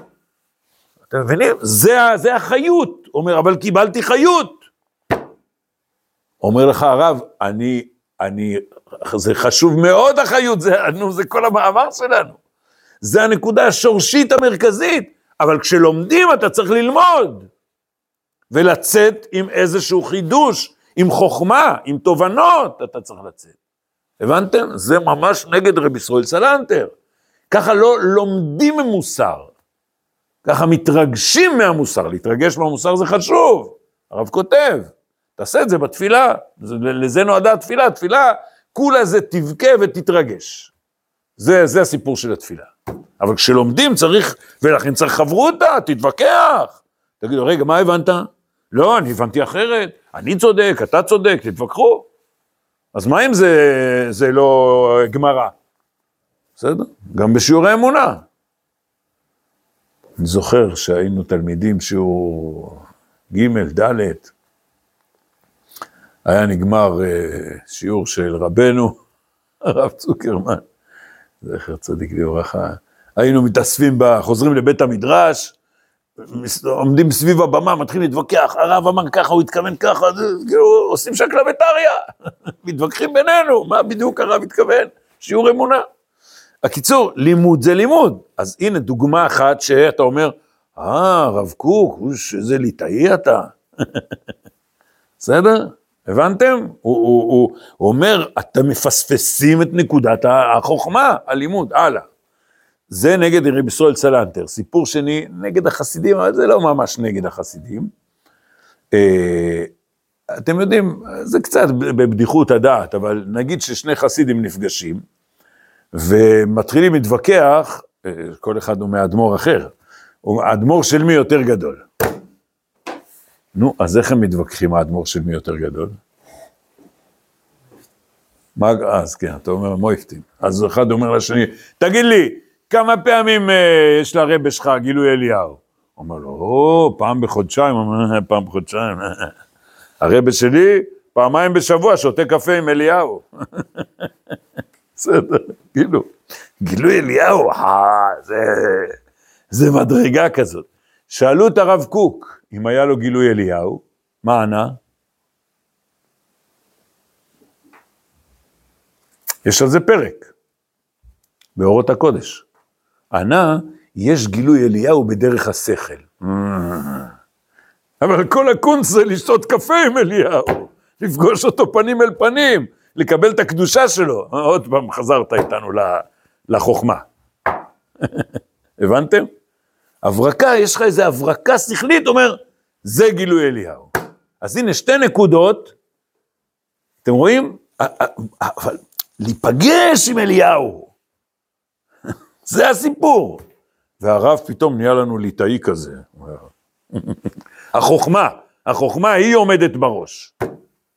אתם מבינים? זה, זה החיות. אומר, אבל קיבלתי חיות. אומר לך הרב, אני, אני, זה חשוב מאוד החיות, זה, נו, זה כל המאמר שלנו. זה הנקודה השורשית המרכזית, אבל כשלומדים אתה צריך ללמוד. ולצאת עם איזשהו חידוש, עם חוכמה, עם תובנות, אתה צריך לצאת. הבנתם? זה ממש נגד רבי ישראל סלנטר. ככה לא לומדים מוסר, ככה מתרגשים מהמוסר. להתרגש מהמוסר זה חשוב, הרב כותב, תעשה את זה בתפילה, לזה נועדה התפילה, תפילה, כולה זה תבכה ותתרגש. זה, זה הסיפור של התפילה. אבל כשלומדים צריך, ולכן צריך חברותא, תתווכח. תגידו, רגע, מה הבנת? לא, אני הבנתי אחרת, אני צודק, אתה צודק, תתווכחו. אז מה אם זה, זה לא גמרא? בסדר, גם בשיעורי אמונה. אני זוכר שהיינו תלמידים שיעור ג', ד', היה נגמר uh, שיעור של רבנו, הרב צוקרמן, זכר צדיק לברכה. היינו מתאספים, חוזרים לבית המדרש, עומדים סביב הבמה, מתחילים להתווכח, הרב אמר ככה, הוא התכוון ככה, כאילו, עושים שקלא וטריא, מתווכחים בינינו, מה בדיוק הרב התכוון? שיעור אמונה. הקיצור, לימוד זה לימוד. אז הנה דוגמה אחת שאתה אומר, אה, רב קוק, איזה ליטאי אתה. בסדר? הבנתם? הוא, הוא, הוא, הוא אומר, אתם מפספסים את נקודת החוכמה, הלימוד, הלאה. זה נגד רבי ישראל סלנטר. סיפור שני, נגד החסידים, אבל זה לא ממש נגד החסידים. אה, אתם יודעים, זה קצת בבדיחות הדעת, אבל נגיד ששני חסידים נפגשים, ומתחילים להתווכח, אה, כל אחד הוא מאדמו"ר אחר, האדמו"ר של מי יותר גדול. נו, אז איך הם מתווכחים האדמו"ר של מי יותר גדול? מה, אז כן, אתה אומר מויפטים. אז אחד אומר לשני, תגיד לי, כמה פעמים אה, יש לרבה שלך גילוי אליהו? אומר לו, או, פעם בחודשיים, אומר, פעם בחודשיים. הרבה שלי, פעמיים בשבוע שותה קפה עם אליהו. בסדר, כאילו, גילוי אליהו, אה, זה, זה מדרגה כזאת. שאלו את הרב קוק אם היה לו גילוי אליהו, מה ענה? יש על זה פרק, באורות הקודש. ענה, יש גילוי אליהו בדרך השכל. אבל כל הקונס זה לשתות קפה עם אליהו, לפגוש אותו פנים אל פנים, לקבל את הקדושה שלו. עוד פעם חזרת איתנו לחוכמה. הבנתם? הברקה, יש לך איזה הברקה שכלית, אומר, זה גילוי אליהו. אז הנה שתי נקודות, אתם רואים? אבל להיפגש עם אליהו, זה הסיפור. והרב פתאום נהיה לנו ליטאי כזה. החוכמה, החוכמה היא עומדת בראש.